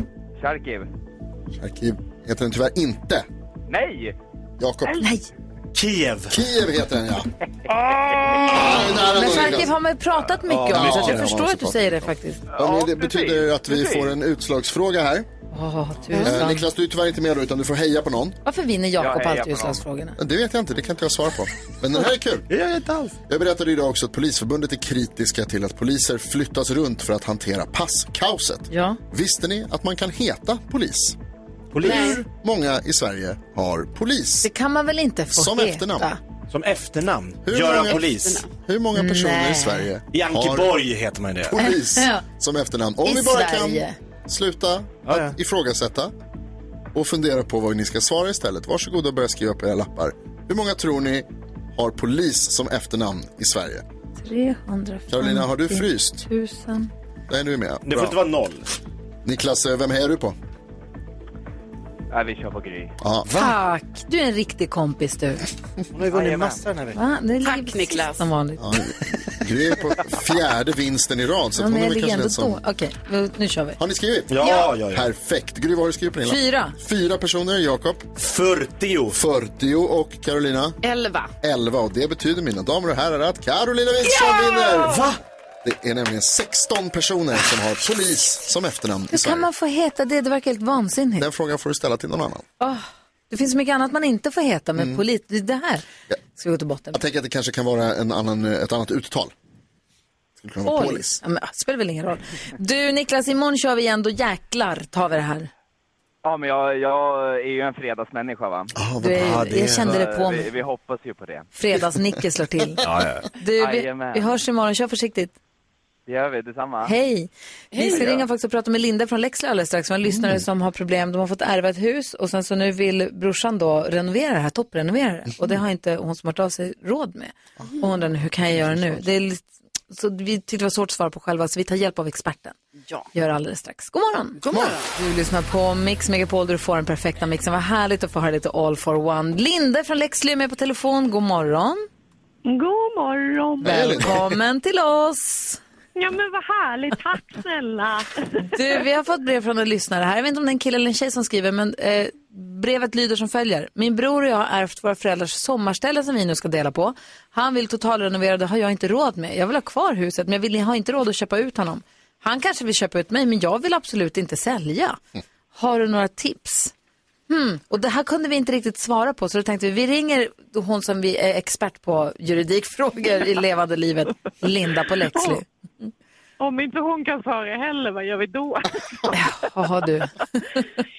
Charkiv. Charkiv heter den tyvärr inte. Nej! Jakob? Nej. Kiev. Kiev heter den, ja. Men Charkiv har man ju pratat mycket Ja, om så att jag det har förstår man att du såklart. säger det faktiskt. Ja, men det betyder att vi får en utslagsfråga här. Åh, Eh, tusan. Niklas, du är tyvärr inte med då, utan du får heja på någon. Varför vinner Jag Jakob hejar alltid på utslagsfrågorna? Det vet jag inte, det kan inte jag svara på. Men den här är kul. Jag inte alls. Jag berättade idag också att Polisförbundet är kritiska till att poliser flyttas runt för att hantera passkaoset. Ja. Visste ni att man kan heta polis? Polis? Hur många i Sverige har polis? Det kan man väl inte få Som heta? efternamn. Som efternamn? Hur Göran många- Polis? Hur många personer Nej. i Sverige I Ankeborg heter man det. Polis Ja. som efternamn. Om I vi bara Sverige. kan sluta att ifrågasätta och fundera på vad ni ska svara istället. Varsågoda och börja skriva på era lappar. Hur många tror ni har polis som efternamn i Sverige? 350 Carolina, har du fryst? 000. Nej, du är med. Det får inte vara noll. Niklas, eh, vem hejar du på? Nej, äh, vi kör på Gry. Ja. Tack, du är en riktig kompis du. Hon har ju vunnit massa den här veckan. Va? Det Tack Niklas. Som vanligt. Ja, Gry är på fjärde vinsten i rad. Så Ja, hon men är jag väl ligger kanske ändå den som... då. Okej, nu- nu kör vi. Har ni skrivit? Ja, Ja. ja, ja. Perfekt. Gry, vad har du skrivit på din lapp? Fyra. Fyra personer, Jakob. 40. 40 och Carolina? 11. 11 och det betyder mina damer och herrar att Carolina Wickström Ja! vinner! Va? Det är nämligen 16 personer som har polis som efternamn i Hur kan Sverige. man få heta det? Det verkar helt vansinnigt. Den frågan får du ställa till någon annan. Åh, det finns så mycket annat man inte får heta, men Mm. polit, det är det här. Ska vi gå till botten? Jag tänker att det kanske kan vara en annan, ett annat uttal. Skulle kunna vara polis. Ja, men, det spelar väl ingen roll. Du Niklas, imorgon kör vi igen, då jäklar tar vi det här. Ja, men jag, jag är ju en fredagsmänniska, va? Du är ju- bra det. jag kände det på Så mig. Vi, vi hoppas ju på det. Fredagsnicke slår till. Ja, ja. Du, vi, Jajamän. vi hörs imorgon, kör försiktigt. Det gör vi, detsamma. Hej! Mm. Vi Hej. ska Ja. ringa faktiskt och prata med Linda från Lexlö alldeles strax. Vi har en lyssnare som har problem. De har fått ärva ett hus och sen så nu vill brorsan då renovera det här, topprenovera det. Och det har inte hon som har tagit av sig råd med. Och hon undrar nu, hur kan jag göra nu? Det är lite, så vi tyckte det var svårt att svara på själva så vi tar hjälp av experten. Ja. Gör alldeles strax. God morgon! God morgon! Du lyssnar på Mix Megapol där du får den perfekta mixen. Vad härligt att få höra lite all for one. Linda från Lexlö är med på telefon. God morgon! God morgon! Välkommen till oss! Ja men vad härligt, tack snälla! Du, vi har fått brev från en lyssnare här. Jag vet inte om det är en kille eller en tjej som skriver, men eh, brevet lyder som följer. Min bror och jag har ärvt våra föräldrars sommarställe som vi nu ska dela på. Han vill totalrenovera, det har jag inte råd med. Jag vill ha kvar huset, men jag vill, har inte råd att köpa ut honom. Han kanske vill köpa ut mig, men jag vill absolut inte sälja. Har du några tips? Hmm. Och det här kunde vi inte riktigt svara på, så då tänkte vi, vi ringer hon som vi är expert på juridikfrågor i levande livet, Linda på Lexley. Om inte hon kan svara heller, vad gör vi då? Jaha du.